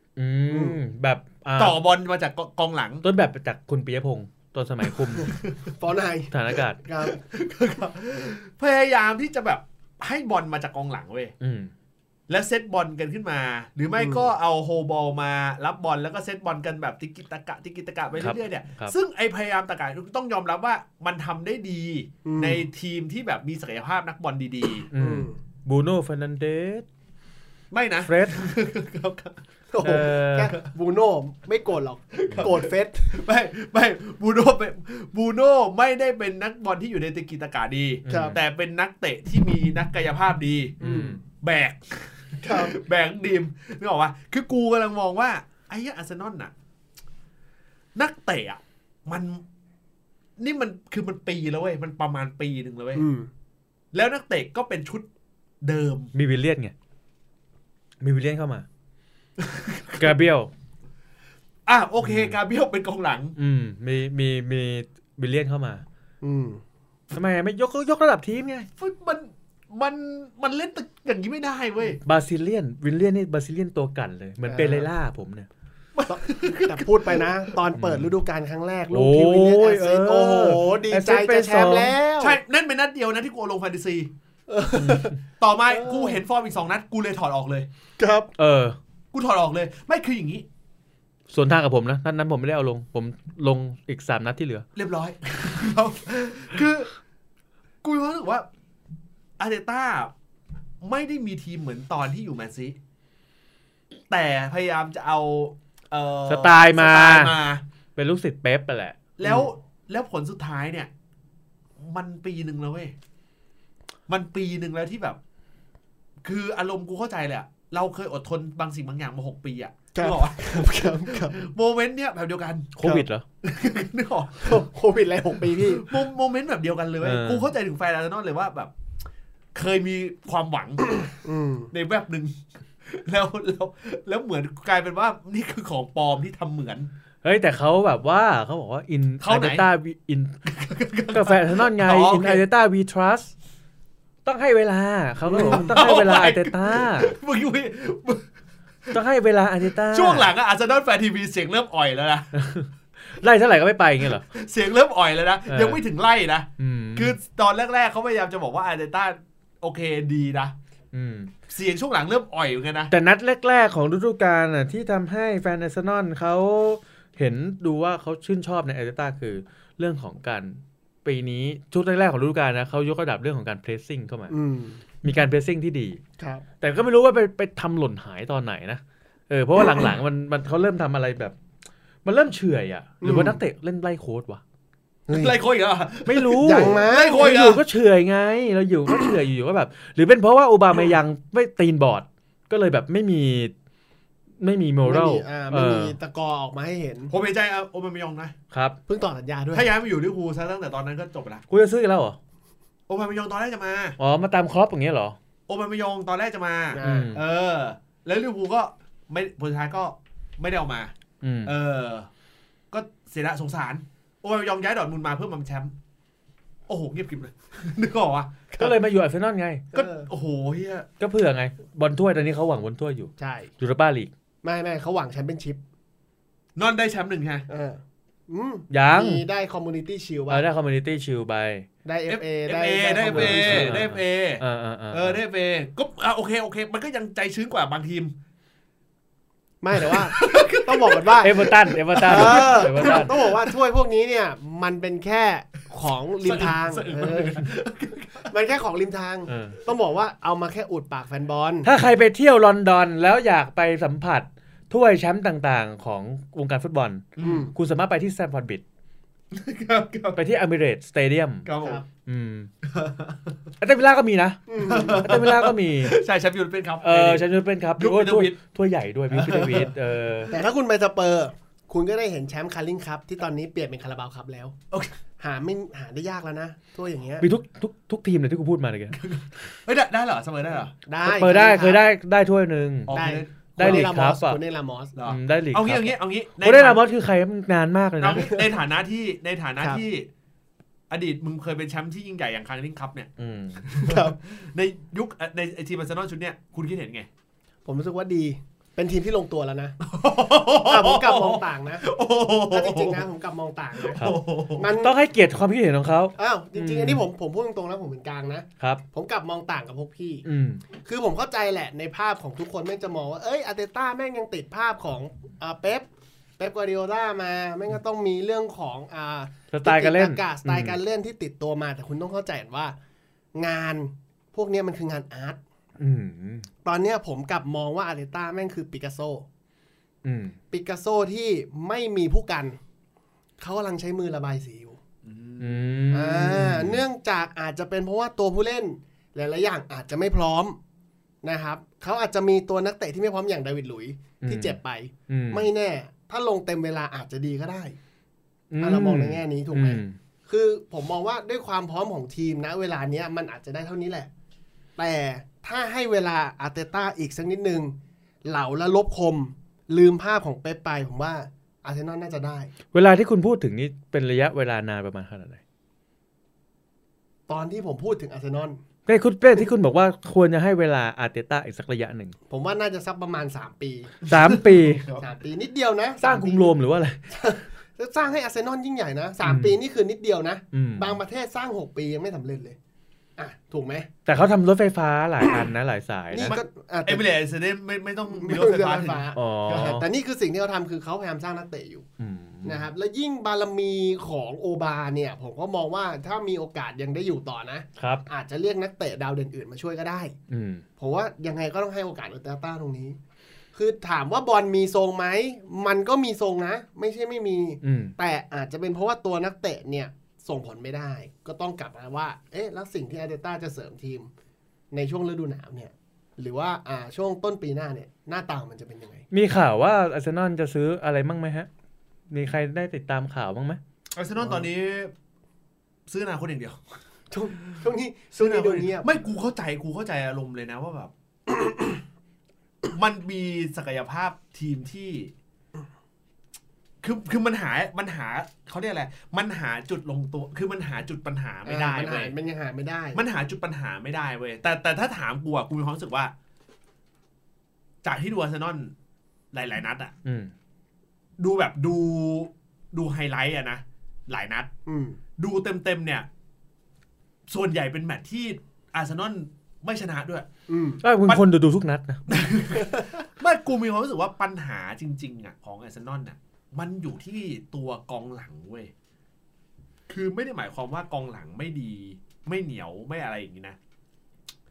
อืมแบบา ต่อบอลมาจากกองหลัง ต้นแบบจากคุณปิยพงศ์ตอนสมัย คุม ฟอนไน สถานอากาศ ครับ พยายามที่จะแบบให้บอลมาจากกองหลังเว้ย อืม และเซตบอลกันขึ้นมา หรือไม่ อืม ก็เอาโฮบอลมารับบอลแล้วก็เซตบอลกันแบบติกิตะกะติกิตะกะไป ครับ เรื่อยๆเนี่ย ครับ ซึ่งไอพยายามตะกะต้องยอมรับว่ามันทำได้ดี อืม ในทีมที่แบบมีศักยภาพนักบอลดี อื อืมมบูโน่เฟรนันเดส ๆ ไม่นะ เฟรด โอ้โห เอ่อ แค่บูโน่ไม่โกรธหรอก โกรธเฟส ไม่ไม่บูโน่เป็นบูโน่ไม่ได้เป็นนักบอลที่อยู่ในตะกิตะกาดี ครับ แต่เป็นนักเตะที่มีนักกายภาพดี อืม แบก ครับ แบกดีมนึกออกว่า คือกูกำลังมองว่า ไอ้เหี้ยอาร์เซนอลน่ะ นักเตะอะมัน นี่มันคือมันปีแล้วเว้ย มันประมาณปีหนึ่งแล้วเว้ย อืม แล้วนักเตะก็เป็นชุดเดิม มีวิลเลียนไง มีวิลเลียนเข้า มา กาเบียล อ่ะโอเค กาเบรียลเป็นกองหลัง อืม มีมีมีวิลเลียนเข้ามา อืม ทำไมไม่ยกยกระดับทีมไง มันมันมันเล่นตะอย่างนี้ไม่ได้เว้ย บราซิเลียน วิลเลียนนี่บราซิเลียนตัวกันเลย เหมือน เออ เปเรล่าผมเนี่ย แต่พูดไปนะ ตอนเปิดฤดูกาลครั้งแรก ลูก โอ้ ที่วิลยเลียนแอสเซนต์ เออ โอ้โห ดีใจ แอ จะ ส แช เซมนต์ไปสอง ป์แล้ว ใช่ นั่นเป็นนัดเดียวนะที่กูเอาลงแฟนตาซี ต่อมา กูเห็นฟอร์มอีกสองนัด กูเลยถอดออกเลย ครับ เออ กูถอดออกเลย ไม่คืออย่างนี้ ส่วนทางกับผมนะ นั้นนั้นผมไม่ได้เอาลง ผมลงอีกสามนัดที่เหลือ เรียบ ร้อย ครับคือ กูมีความรู้สึกว่า อาร์เตต้า ไม่ได้มีทีมเหมือนตอนที่อยู่แมนซีแต่พยายามจะเอา เออ สไตล์มา สไตล์มา เป็นลูกศิษย์เป๊ปไปแหละ แล้วแล้วผลสุดท้ายเนี่ย มันปีหนึ่งแล้วเว้ย มันปีหนึ่งแล้วที่แบบ คืออารมณ์กูเข้าใจแหลยอะเราเคยอดทนบางสิ่งบางอย่างมาหกปีอะ ครับ นึกออกปะ ครับครับ โมเมนต์เนี้ยแบบเดียวกัน โควิดเหรอ นึกออก โควิดอะไรหกปีพี่ โมโมเมนต์แบบเดียวกันเลยเว้ย เออ กูเข้าใจถึงแฟนอาร์เซนอลเลยว่าแบบ เคยมีความหวัง อืม ในแวบหนึ่ง แล้วแล้วแล้วเหมือนกลายเป็นว่านี่คือของปลอมที่ทำเหมือน เฮ้ยแต่เขาแบบว่าเขาบอกว่าอิน เขาไหน เดต้าวีอิน กาแฟนนอนไง อ๋อโอ อิน เค เดต้าวีทรัสต้องให้เวลาเขาก็ บอกว่าต้องให้เวลาอาร์เตต้า มึงยุ้ยมึง ต้องให้เวลาอาร์เตต้า ช่วงหลังอะอาร์เซนอลแฟนทีวีเสียงเริ่มอ่อยแล้วนะ ไล่เท่าไหร่ก็ไม่ไปอย่างเงี้ยเหรอ เสียงเริ่มอ่อยแล้วนะ เออ ยังไม่ถึงไล่นะ ม คือตอนแรกๆเขาพยายามจะบอกว่าอาร์เตต้าโอเคดีนะ ม เสียงช่วงหลังเริ่มอ่อยเหมือนกันนะ แต่นัดแรก ๆ ของฤดูกาลน่ะที่ทำให้แฟนอาร์เซนอลเขาเห็นดูว่าเขาชื่นชอบในอาร์เตต้าคือเรื่องของการปีนี้ชุดแรกๆของฤดูกาลนะเขายกระดับเรื่องของการเพรสซิ่งเข้ามา อืม มีการเพรสซิ่งที่ดี ครับ แต่ก็ไม่รู้ว่าไปไปทำหล่นหายตอนไหนนะ เออเพ ราะว่าหลังๆมันมันเขาเริ่มทำอะไรแบบ มันเริ่มเฉื่อยอ่ะ หรือว่านักเตะเล่นไล่โค้ดวะ ไล่โค้ดอีกแล้วอะ ไม่รู้ ยังมั้ย ไล่โค้ดอีก อ เหร ยู่ อ ก็เฉื่อยไง เราอยู่ก็เฉื่อยอยู่ก็แบบ หรือเป็นเพราะว่าโอบามายังไม่ตีนบอร์ดก็เลยแบบไม่มี ไม่มีโม ไม่ รัล มีอ่าไม่มีตะกอออกมาให้เห็น ผมเห็นใจเอาโอเมามายองนะ ครับ เพิ่งต่อสัญญาด้วย ถ้าย้ายมาอยู่ลิเวอร์พูลซะตั้งแต่ตอนนั้นก็จบละ กูจะซื้ออีกแล้วเหรอ โอเมามายองตอนแรกจะมา อ๋อ มาตามครอปอย่างเงี้ยเหรอ โอเมามายองตอนแรกจะมา อ่ะ อืม เออ แล้วลิเวอร์พูลก็ไม่ผลสุดท้ายก็ไม่ได้เอามา อืม เออ ก็เสียดายสงสาร โอเมามายองย้ายดอร์ทมุนด์มาเพื่อมาแชมป์โอ้โหเงียบกริบเลย นึกออกวะ ก็เลยมาอยู่อาร์เซนอลไง ก็ เออ โอ้โหเฮีย ก็เผื่อไงบอลถ้วยตอนนี้เขาหวังบอลถ้วยอยู่ ใช่ ยูโรปาลีก ไม่ไม่เขาหวังแชมเปี้ยนชิพ นอนได้แชมป์หนึ่งฮะ เอออืม ยัง มีได้คอมมูนิตี้ชิล เอาได้คอมมูนิตี้ชิลไป ได้ FA ได้ FA ได้ FA ได้ FA เออเออเออ เออได้ FA ก็อ่ะโอเคโอเค มันก็ยังใจชื้นกว่าบางทีม ไม่แต่ว่า ต้องบอกกันว่า เอเวอร์ตัน เอเวอร์ตัน เออ เอเวอร์ตัน ต้องบอกว่าถ้วยพวกนี้เนี่ย มันเป็นแค่ของริมทาง สะอึก เอ สะอึ อก มันแค่ของริมทาง เออ ต้องบอกว่าเอามาแค่อุดปากแฟนบอล ถ้าใครไปเที่ยวลอนดอนแล้วอยากไปสัมผัสถ้วยแชมป์ต่างๆ ของวงการฟุตบอล อืม คุณสามารถไปที่แซมฟอร์ดบิด ครับครับ ไปที่อ m มิเรตสเตเดียม ครับผม ครับ อืมอัตเลวิลล่าก็มีนะ อืม อัตเลวิลล่าก็มี ใช่แชมป์ยูโรเป็นครับ เอ อแชมป์ยูโรเป็นครับ ยุค โอ้ย วิทยา ถ้วย วิทย์ ถ้วยใหญ่ด้วยวิพิทยาวิทย์เออ แต่ถ้าคุณไปสเปอร์ คุณก็ได้เห็นแชมป์คาร์ลิงครับที่ตอนนี้เปลี่ยนเป็นคาราบาวครับแล้ว โอเค หาไม่หาได้ยากแล้วนะถ้วยอย่างเงี้ย มีทุกทุกทุกทีมเลยที่กูพูดมาเลยแก เฮ้ยได้ได้เหรอเสมอได้เหรอ ได้ เปิดได้ รับ เคยได้ได้ถ้วยหนึ่ง โอ ได้ เค ได้ลีก โน ครับอะ โคนเนลามอส เหรอ อืมได้ลีก เอางี้ ครับ เอางี้เอางี้ โอ้ได้ลามอสคือใครมันนานมากเลย เอา นะ งี้ในฐานะที่ในฐานะครับ ที่ อดีตมึงเคยเป็นแชมป์ที่ยิ่งใหญ่อย่างครั้งลิงคัพเนี่ย อืม ครับ ในยุคเอ่อในไอ้ทีมอาร์เซนอลชุดเนี้ยคุณคิดเห็นไง ผมรู้สึกว่าดีเป็นทีมที่ลงตัวแล้วนะแต่ผมกลับมองต่างนะถ้าจริงๆนะผมกลับมองต่างนะครับ มัน ต้องให้เกียรติความคิดเห็นของเขา อ้าวจริงๆอันนี้ผมผมพูดตรงๆแล้วผมเป็นกลางนะ ครับ ผมกลับมองต่างกับพวกพี่ อืม คือผมเข้าใจแหละในภาพของทุกคนแม่งจะมองว่า เอ้ยอาร์เตต้าแม่งยังติดภาพของอ่าเป๊ปเป๊ปกวาร์ดิโอลามาแม่งก็ต้องมีเรื่องของอ่า สไตล์การเล่น ทคคอสไตล์การเล่นที่ติดตัวมา แต่คุณต้องเข้าใจก่อนว่า งานพวกเนี้ยมันคืองานอาร์ต อืม ตอนเนี้ยผมกลับมองว่าอาร์เตต้าแม่งคือปิกัสโซ อืม ปิกัสโซที่ไม่มีผู้กัน เขากำลังใช้มือระบายสีอยู่ อืม อ่าเนื่องจากอาจจะเป็นเพราะว่าตัวผู้เล่น หลายๆอย่างอาจจะไม่พร้อมนะครับเขาอาจจะมีตัวนักเตะที่ไม่พร้อมอย่างดาวิดหลุยส์ที่เจ็บไป อื ไม่แน่ ถ้าลงเต็มเวลาอาจจะดีก็ได้ อื อ่ะเรามองในแง่นี้ถูกไหม อื คือผมมองว่าด้วยความพร้อมของทีมนะเวลาเนี้ยมันอาจจะได้เท่านี้แหละ แต่ถ้าให้เวลาอาร์เตต้าอีกสักนิดนึงเหล่าและลบคม ลืมภาพของเป๊ปไปผมว่าอาร์เซนอลน่าจะได้ เวลาที่คุณพูดถึงนี่เป็นระยะเวลานานประมาณขนาดไหน ตอนที่ผมพูดถึงอาร์เซนอล ใช่คุณเป้ที่คุณบอกว่าควรจะให้เวลาอาร์เตต้าอีกสักระยะหนึ่ง ผมว่าน่าจะสักประมาณ 3 ปี สามปี สามปีนิดเดียวนะ สร้างกรุงโรมหรือว่าอะไร ปีสร้างให้อาร์เซนอลยิ่งใหญ่นะสาม อืม ปีนี่คือนิดเดียวนะ อืม บางประเทศสร้าง 6 ปียังไม่สำเร็จเลย อ่ะ ถูกไหม แต่เขาทำรถไฟฟ้าหลายอันนะหลายสาย นี่ นะ ก็อ่ะ เอ แต่ เมเรตส์เนี่ยไม่ไม่ต้องมี ไม่ ร ต้อ ถ ง ไฟ เรือ ฟ้า ไฟ ถึง ฟ้า อ๋อ แต่นี่คือสิ่งที่เขาทำคือเขาพยายามสร้างนักเตะอยู่ อืม นะครับและยิ่งบารมีของโอบาเนี่ย ผมก็มองว่าถ้ามีโอกาสยังได้อยู่ต่อนะ ครับ อาจจะเรียกนักเตะดาวเด่นอื่นมาช่วยก็ได้ อืม ผมว่ายังไงก็ต้องให้โอกาสอัลเตอร์ต้าตรงนี้ คือถามว่าบอลมีทรงไหม มันก็มีทรงนะ ไม่ใช่ไม่มี อืม แต่อาจจะเป็นเพราะว่าตัวนักเตะเนี่ย ส่งผลไม่ได้ ก็ต้องกลับมาว่า เอ๊ะ แล้วสิ่งที่อัลเตอร์ต้าจะเสริมทีม ในช่วงฤดูหนาวเนี่ย หรือว่าอ่าช่วงต้นปีหน้าเนี่ยหน้าตามันจะเป็นยังไง มีข่าวว่าอาร์เซนอลจะซื้ออะไรมั่งไหมฮะ มีใครได้ติดตามข่าวบ้างไหม อาร์เซนอลตอนนี้ ซื้ออนาคนอย่างเดียว ช่วงช่วงนี้ช่วงนี้ อ ดู ย่าง เงียบ ไม่กูเข้าใจกูเข้าใจอารมณ์เลยนะว่าแบบ มันมีศักยภาพทีมที่ คือคือมันหามันหาเขาเรียกอะไรมันหาจุดลงตัว คือมันหาจุดปัญหาไม่ได้ อ่ามัน เว้ หาย มันยังหาไม่ได้ มันหาจุดปัญหาไม่ได้เว้ยแต่แต่ถ้าถามกูอะกูมีความรู้สึกว่า จากที่ดูอาร์เซนอลหลาย ๆ นัดอะ อืม ดูแบบดูดูไฮไลท์อะนะ หลายนัด อืม ดูเต็ม ๆ เนี่ย ส่วนใหญ่เป็นแมตช์ที่อาร์เซนอลไม่ชนะด้วย อืม ก็คุณ มัน คนดูดูทุกนัดนะ เมื่อกูมีความรู้สึกว่าปัญหาจริง ๆอะของอาร์เซนอลน่ะ มันอยู่ที่ตัวกองหลังเว้ยคือไม่ได้หมายความว่ากองหลังไม่ดี ไม่เหนียวไม่อะไรอย่างนี้นะ